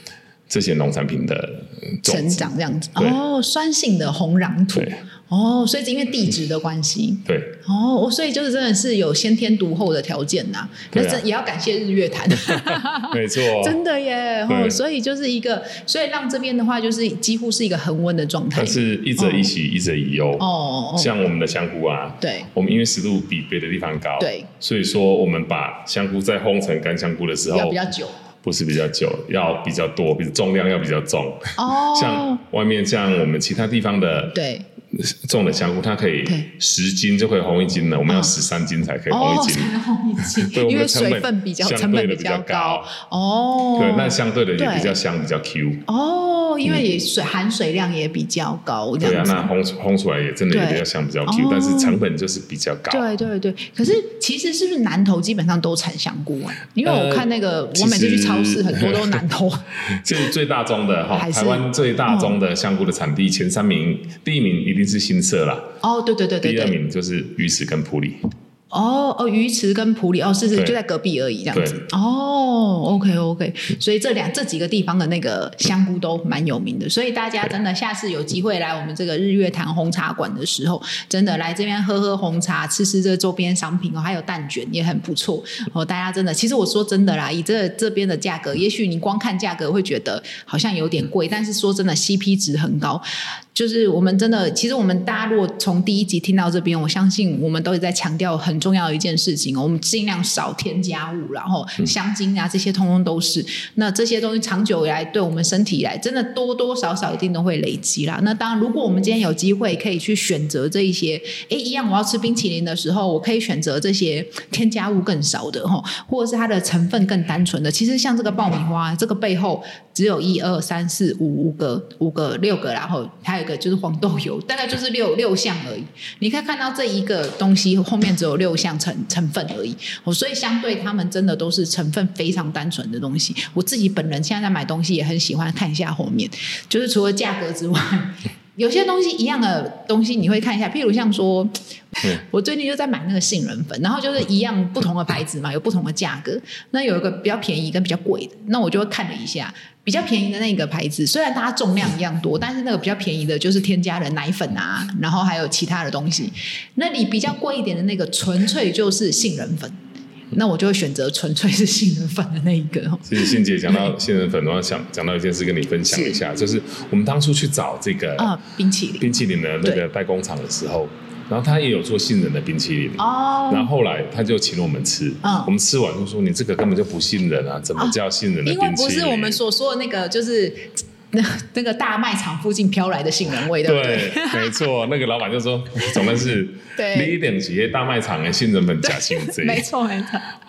这些农产品的呃种哦成植。长这样子，对哦，酸性的红壤土对，哦，所以是因为地质的关系。对，哦，我所以就是真的是有先天独厚的条件呐、对啊那这也要感谢日月 潭，哦没错，真的耶，对哦，所以就是一个，所以让这边的话就是几乎是一个恒温的状态但。是一者一喜，一者一忧。哦哦，哦像我们的香菇啊，对我们因为湿度比别的地方高，对，所以说我们把香菇在烘成干香菇的时要候比，较久不是比较久，要比较多，比重量要比较重。哦，像外面像我们其他地方的对种的香菇，它可以对十斤就可以烘一斤了，我们要嗯十三斤才可以哦烘一斤。才烘一斤 对我因为们的成水本分比较相成对本的比较较哦，对，那相对的也对比较香，比较 Q。哦，因为也水含水量也比较高，这对啊，样子。那烘烘出来也真的也对比较香，比较哦 Q，但是成本就是比较高。对对对，可是其实是不是南投基本上都产香菇啊？因为我看那个，呃其我每次去实超市很多都是南投 就是最大宗的哈，还是台湾最大宗的香菇的产地前三名，第一名一定是新社啦，哦，对对对对第二对，名就是鱼池跟普里。哦哦，鱼池跟埔里哦，是是，对就在隔壁而已这样子对。哦，OK OK，所以这两这几个地方的那个香菇都蛮有名的，所以大家真的下次有机会来我们这个日月潭红茶馆的时候，真的来这边喝喝红茶，吃吃这周边商品哦，还有蛋卷也很不错哦。大家真的，其实我说真的啦，以这这边的价格，也许你光看价格会觉得好像有点贵，但是说真的，CP 值很高。就是我们真的，其实我们大家如果从第一集听到这边，我相信我们都是在强调很重要的一件事情，哦我们尽量少添加物，然后香精啊这些通通都是。那这些东西长久以来对我们身体以来，真的多多少少一定都会累积啦。那当然，如果我们今天有机会可以去选择这一些，诶，一样我要吃冰淇淋的时候，我可以选择这些添加物更少的哈，或者是它的成分更单纯的。其实像这个爆米花，这个背后只有一二三四五五个五个六个，然后还有一个就是黄豆油，大概就是六六项而已。你可以看到这一个东西后面只有六项成成分而已，哦，所以相对他们真的都是成分非常单纯的东西。我自己本人现在在买东西也很喜欢看一下后面，就是除了价格之外， 有些东西一样的东西你会看一下，譬如像说嗯，我最近就在买那个杏仁粉，然后就是一样不同的牌子嘛，有不同的价格。那有一个比较便宜跟比较贵的，那我就会看了一下。比较便宜的那个牌子，虽然它重量一样多，但是那个比较便宜的就是添加了奶粉啊，然后还有其他的东西。那里比较贵一点的那个，纯粹就是杏仁粉，那我就会选择纯粹是杏仁粉的那一个哦。其实欣姐讲到 杏仁粉的话，想讲到一件事跟你分享一下，就是我们当初去找这个啊，冰淇淋冰淇淋的那个代工厂的时候，然后他也有做杏仁的冰淇淋。哦，然后后来他就请我们吃，嗯我们吃完就说你这个根本就不杏仁啊，怎么叫杏仁的因为冰淇淋？不是我们所说的那个，就是那那个大卖场附近飘来的杏仁味，对不对？对，没错，那个老板就 说，总的是对你一点企业大卖场的杏仁粉假杏贼， 没错，没错，